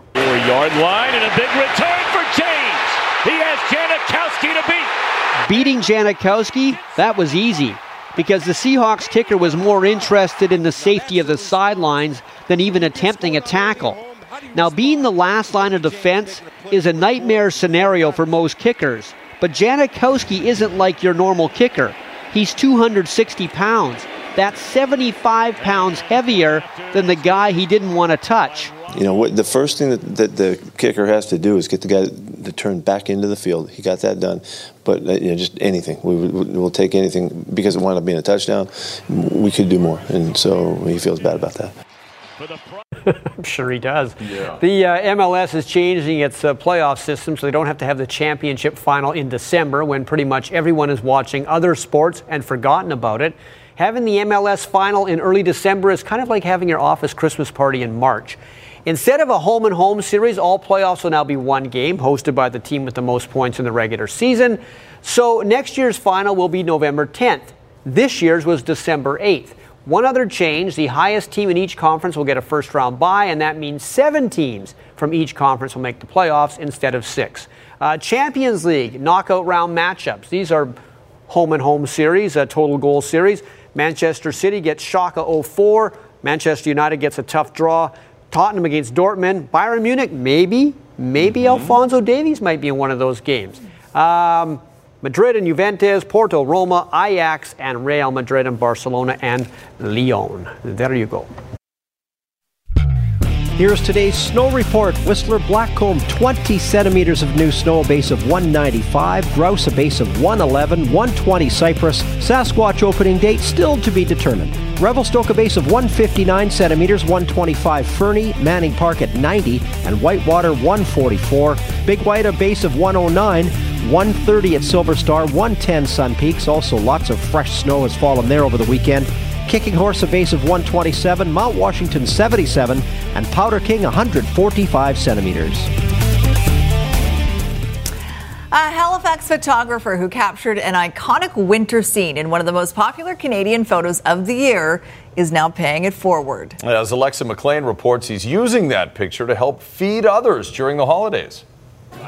Four yard line and a big return for James. He has Janikowski to beat. Beating Janikowski, that was easy because the Seahawks kicker was more interested in the safety of the sidelines than even attempting a tackle. Now, being the last line of defense is a nightmare scenario for most kickers, but Janikowski isn't like your normal kicker. He's 260 pounds. That's 75 pounds heavier than the guy he didn't want to touch. You know, what, the first thing that, that, the kicker has to do is get the guy to turn back into the field. He got that done, but uh, you know, just anything. We will take anything because it wound up being a touchdown. We could do more, and so he feels bad about that. I'm sure he does. Yeah. The uh, MLS is changing its uh, playoff system so they don't have to have the championship final in December when pretty much everyone is watching other sports and forgotten about it. Having the MLS final in early December is kind of like having your office Christmas party in March. Instead of a home and home series, all playoffs will now be one game, hosted by the team with the most points in the regular season. So next year's final will be November 10th. This year's was December 8th. One other change the highest team in each conference will get a first round bye, and that means seven teams from each conference will make the playoffs instead of six. Uh, Champions League knockout round matchups. These are home and home series, a total goal series. Manchester City gets Schalke 04. Manchester United gets a tough draw. Tottenham against Dortmund. Bayern Munich, maybe, maybe mm-hmm. Alphonso Davies might be in one of those games. Um, Madrid and Juventus, Porto, Roma, Ajax, and Real Madrid and Barcelona and Lyon. There you go. Here's today's snow report. Whistler Blackcomb, 20 centimeters of new snow, a base of 195. Grouse, a base of 111. 120 Cypress. Sasquatch opening date still to be determined. Revelstoke, a base of 159 centimeters. 125 Fernie. Manning Park at 90. And Whitewater, 144. Big White, a base of 109. 130 at Silver Star. 110 Sun Peaks. Also, lots of fresh snow has fallen there over the weekend. Kicking Horse a base of 127, Mount Washington 77, and Powder King 145 centimeters. A Halifax photographer who captured an iconic winter scene in one of the most popular Canadian photos of the year is now paying it forward. As Alexa McLean reports, he's using that picture to help feed others during the holidays.